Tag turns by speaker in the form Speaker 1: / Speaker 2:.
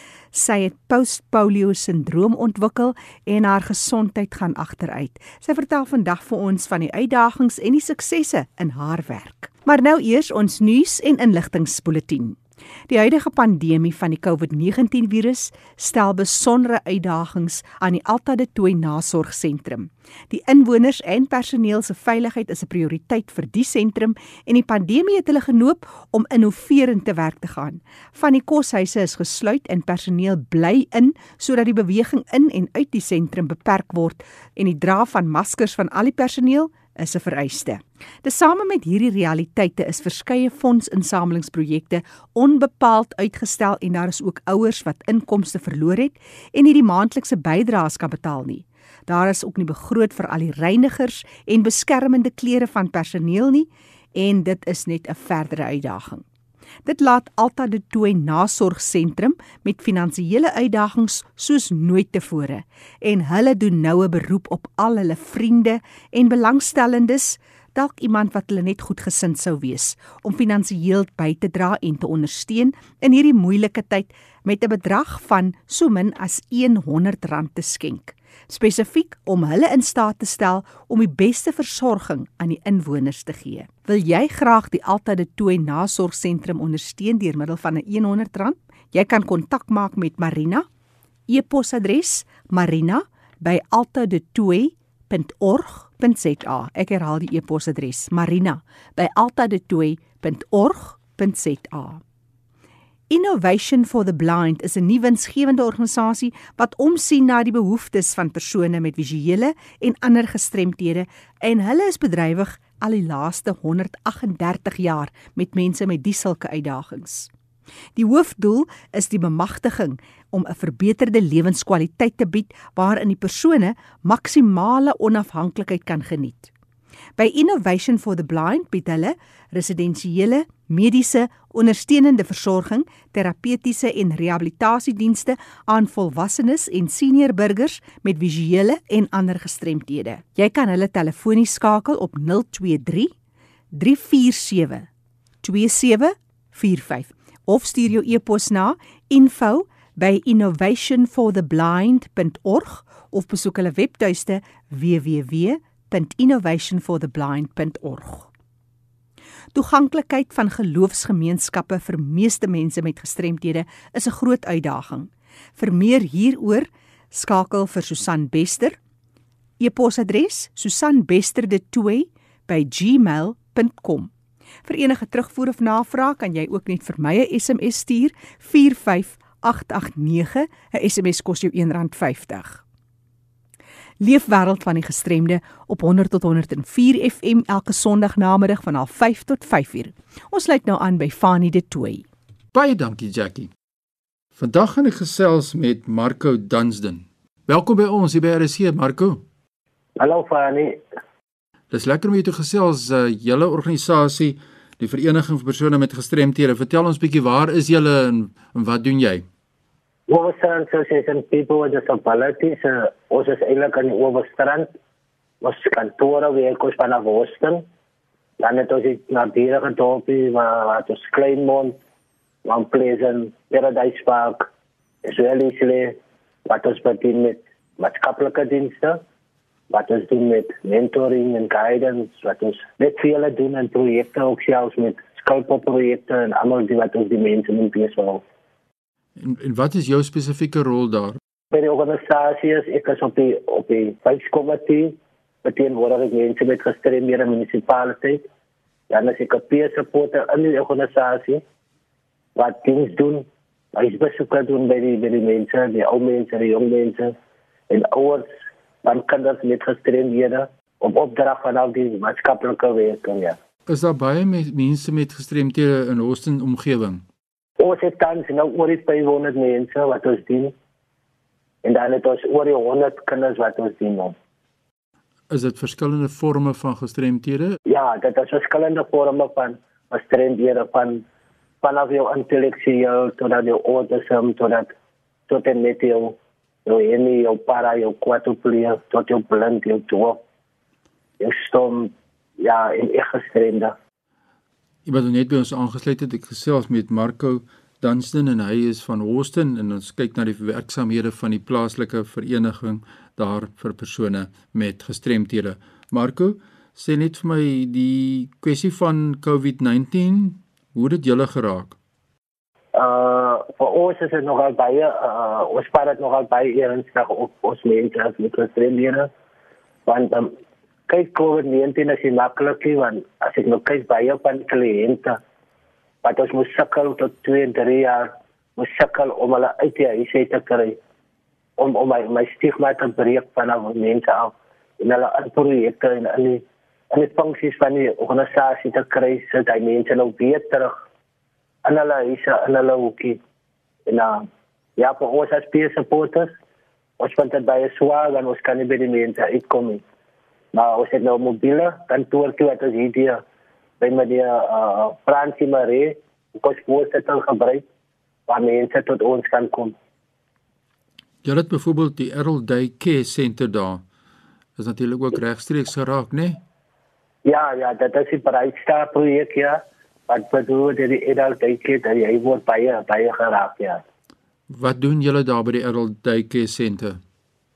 Speaker 1: Sy het post-polio sindroom ontwikkel en haar gesondheid gaan agteruit. Sy vertel vandag vir ons van die uitdagings en die suksesse in haar werk. Maar nou eers ons nuus en inligtingspoletie. Die huidige pandemie van die COVID-19 virus stel besondere uitdagings aan die Alta de Tooi Nasorgsentrum. Die inwoners en personeel se veiligheid is 'n prioriteit vir die sentrum en die pandemie het hulle genoop om innoverend te werk te gaan. Van die koshuise is gesluit en personeel bly in sodat die beweging in en uit die sentrum beperk word en die dra van maskers van al die personeel is 'n vereiste. Tesame met hierdie realiteite is verskeie fondsinsamelingsprojekte onbepaald uitgestel en daar is ook ouers wat inkomste verloor het en nie die maandelikse bydraes kan betaal nie. Daar is ook nie begroot vir al die reinigers en beskermende klere van personeel nie en dit is net 'n verdere uitdaging. Dit laat Alta de Tooi Nasorgsentrum met finansiële uitdagings soos nooit tevore. En hulle doen noue beroep op al hulle vriende en belangstellendes, dalk iemand wat hulle net goedgesind sou wees om finansiëel by te dra en te ondersteun in hierdie moeilike tyd met 'n bedrag van so min as R100 te skenk spesifiek om hulle in staat te stel om die beste versorging aan die inwoners te gee. Wil jy graag die Alta de Tooi Nasorgsentrum ondersteun deur middel van 'n R100? Jy kan kontak maak met Marina. E-posadres: marina@altadetooi.org.za. Ek herhaal die e-posadres: marina@altadetooi.org.za. Innovation for the Blind is 'n nuwe winsgewende organisasie wat omsien na die behoeftes van persone met visuele en ander gestremthede en hulle is bedrywig al die laaste 138 jaar met mense met die sulke uitdagings. Die hoofdoel is die bemagtiging om 'n verbeterde lewenskwaliteit te bied waarin die persone maksimale onafhanklikheid kan geniet. By Innovation for the Blind bied hulle residensiële, mediese, ondersteunende versorging, terapeutiese en rehabilitasiedienste aan volwassenes en senior burgers met visuele en ander gestremthede. Jy kan hulle telefonies skakel op 023 347 2745 of stuur jou e-pos na info@innovationfortheblind.org of besoek hulle webtuiste www.innovationfortheblind.org. Toeganklikheid van geloofsgemeenskappe vir meeste mense met gestremthede is 'n groot uitdaging. Vir meer hieroor, skakel vir Susan Bester. E-posadres: susanbesterde2@gmail.com. Vir enige terugvoer of navraag kan jy ook net vir my 'n SMS stuur 45889. 'n SMS kos jou R1.50. Leefwêreld van die gestremde op 100 tot 104 FM elke Sondag namiddag van 05:30 tot 5:00. Ons sluit nou aan by Fanie de Tooi.
Speaker 2: Baie dankie Jackie. Vandag gaan ek gesels met Marco Dunsden. Welkom by ons hier by RC Marco.
Speaker 3: Hallo Fanie.
Speaker 2: Dis lekker om jou te gesels, uh, julle organisasie, die Vereniging vir persone met gestremthede. Vertel ons bietjie waar is julle en, en wat doen jy?
Speaker 3: Oorstrand Association people with disabilities. Uh, ons is eintlik aan die Oorstrand. Ons kantore werk ons van Boston. Dan het ons na dierige dorpie waar wat ons Kleinmond, Mount Pleasant, Paradise Park, Israelisle, wat ons bedien met maatskaplike dienste, wat ons doen met mentoring en guidance, wat ons net veel doen en projekte ook selfs met skulpprojekte en almal die wat ons die mense moet besig
Speaker 2: En, en wat is jou spesifieke rol daar?
Speaker 3: By die organisasie is ek as op die op die veiskomitee beteken word ek mense met gestremdhede munisipaliteit. Dan is ek 'n peer supporter in die organisasie wat dings doen. Ek besoek doen by die by die mense, die ou mense, die jong mense en ouers van kinders met gestremdhede op opdrag van al die maatskaplike werk. Ja.
Speaker 2: Is daar baie mense met gestremdhede in Houston omgewing?
Speaker 3: Ons het tans nou oor die 500 mense wat ons dien. En dan het ons oor die 100 kinders wat ons dien. Nou.
Speaker 2: Is dit verskillende forme van gestremthede?
Speaker 3: Ja, dit is verskillende forme van gestremdhede van vanaf jou intellektueel tot aan jou autism tot aan tot en met jou jou enie, jou para, jou quadriplegia, tot jou blind, jou doof, jou stom, ja, en ek gestremde.
Speaker 2: Iemand net by ons aangesluit het, ek gesels met Marco Dunstan en hy is van Houston en ons kyk na die werksamehede van die plaaslike vereniging daar vir persone met gestremthede. Marco, sê net vir my die kwessie van COVID-19, hoe het dit julle geraak?
Speaker 3: Uh vir ons is dit nogal baie uh ons spaar dit nogal baie ernstig op ons mense as met gestremdhede. Want um, kyk COVID-19 is nie maklik nie want as ek nou kyk baie van kliënte wat ons moet sukkel tot 2 en 3 jaar moet sukkel om hulle uit die huis te kry om om my my stigma te breek van al mense af en hulle aan projekte en in die in die funksies van die organisasie te kry sodat die mense nou weer terug en hulle is en hulle hoekie. En uh, ja vir ons as peer supporters ons vind dit baie swaar en ons kan nie by die mense uitkom nie maar ons het nou mobiele kantoor toe wat ons hier by my die uh, Fransie Marie kos voor dit dan gebruik waar mense tot ons kan kom
Speaker 2: Jy het byvoorbeeld die Errol Day Care Center daar is natuurlik ook regstreeks geraak nê nee?
Speaker 3: Ja ja dit is 'n Brightstar projek ja wat bedoel dat die adult daycare dat jy word baie baie geraak ja.
Speaker 2: Wat doen julle daar by die adult daycare center?